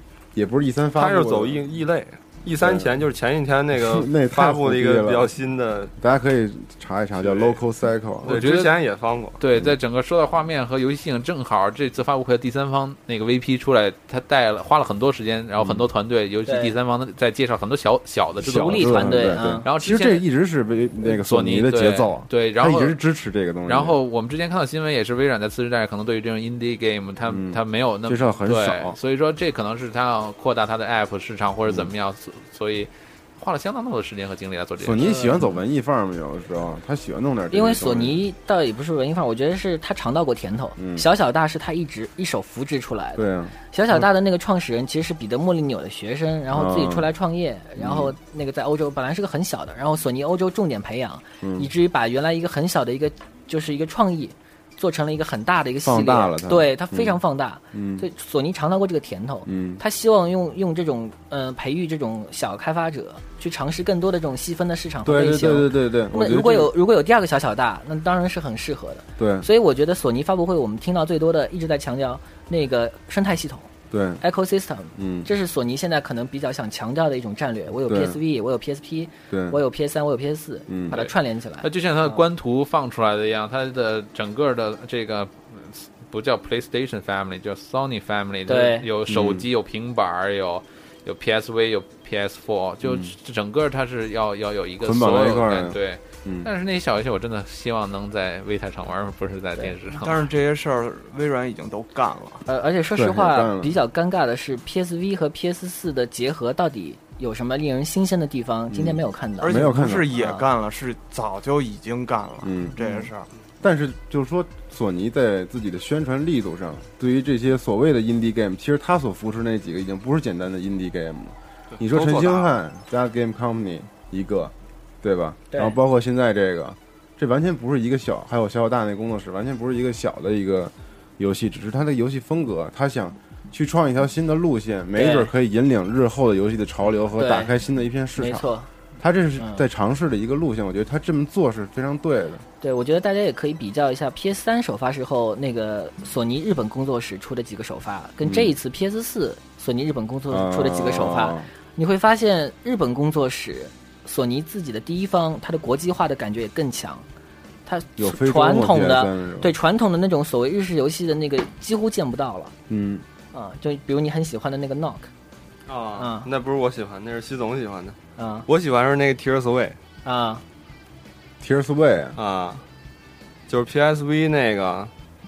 也不是 E 三发它布的，是走异异类。E 三前就是前一天那 那个太发布的一虎逼个了比较新的，大家可以查一查，叫 Local Cycle。我觉得呃之前也翻过。嗯对，在整个说到画面和游戏性，正好这次发布会的第三方那个 VP 出来，他带了花了很多时间，然后很多团队，尤其嗯对第三方的在介绍很多小小的制作小公司众的对对啊然后其实之前这一直是微那个索尼尼的对节啊奏，啊对然后它一直支持这个东西，然后我们之前看到新闻也是，微软在次世代可能对于这种 indie game，它、它没有那嗯介么绍很对少所以说这可能是它要扩大它的 app 市场或者怎么样，所所以花了相当多的时间和精力来做这个。索尼喜欢走文艺范儿嘛，有的时候他喜欢弄点这因为种索尼倒也不是文艺范儿，我觉得是他尝到过甜头。嗯小小大是他一直一手扶植出来的。对啊，小小大的那个创始人其实是彼得莫利纽的学生，然后自己出嗯来创业，然后那个在欧洲本来是个很小的，然后索尼欧洲重点培养，嗯以至于把原来一个很小的一个就是一个创意，做成了一个很大的一个系列，放大了它对它非常放大。嗯所以索尼尝到过这个甜头，嗯他希望用用这种呃培育这种小开发者，去尝试更多的这种细分的市场和对类对型。对对对对，那我觉得如果这个嗯有如果有第二个小小大，那当然是很适合的。对所以我觉得索尼发布会我们听到最多的一直在强调那个生态系统，对 ecosystem，嗯这是索尼现在可能比较想强调的一种战略。我有对 PSV，我有 PSP，嗯对我有 PS 三，我有 PS 四，嗯把它串联起来。那就像它的官图放出来的一样，它的整个的这个嗯不叫 PlayStation Family，叫 Sony 对 Family，就是有手机、有平板儿、有有 PSV、有 PS4，就嗯整个它是要要有一个捆绑所在有一块儿的的对。嗯但是那些小游戏，我真的希望能在微台上玩儿，不是在电视上。 但是这些事儿微软已经都干了。呃，而且说对实有话办法，比较尴尬的是 PSV 和 PS 四的结合到底有什么令人新鲜的地方？今天没有看啊到，而且不是也干了，是早就已经干了。嗯这个事儿，但是就是说，索尼在自己的宣传力度上，对于这些所谓的 indie game，其实它所扶持那几个已经不是简单的 indie game 了。你说陈星汉加 Game Company 一个，对吧？对然后包括现在这个，这完全不是一个小，还有小小大那工作室，完全不是一个小的一个游戏，只是它的游戏风格，他想去创一条新的路线，没准可以引领日后的游戏的潮流和对打开新的一片市场。没错，他这是嗯在尝试的一个路线，我觉得他这么做是非常对的。对，我觉得大家也可以比较一下 PS 三首发时候那个索尼日本工作室出的几个首发，跟嗯这一次 PS 四索尼日本工作室出的几个首发，啊你会发现日本工作室索尼自己的第一方，它的国际化的感觉也更强。它有非洲传统或者 PS3 是的吧对传统的那种所谓日式游戏的那个几乎见不到了嗯，啊、就比如你很喜欢的那个 Knock，啊，那不是我喜欢，那是西总喜欢的。啊我喜欢是那个 Tears Away 啊 Tears Away 啊，就是 PSV 那个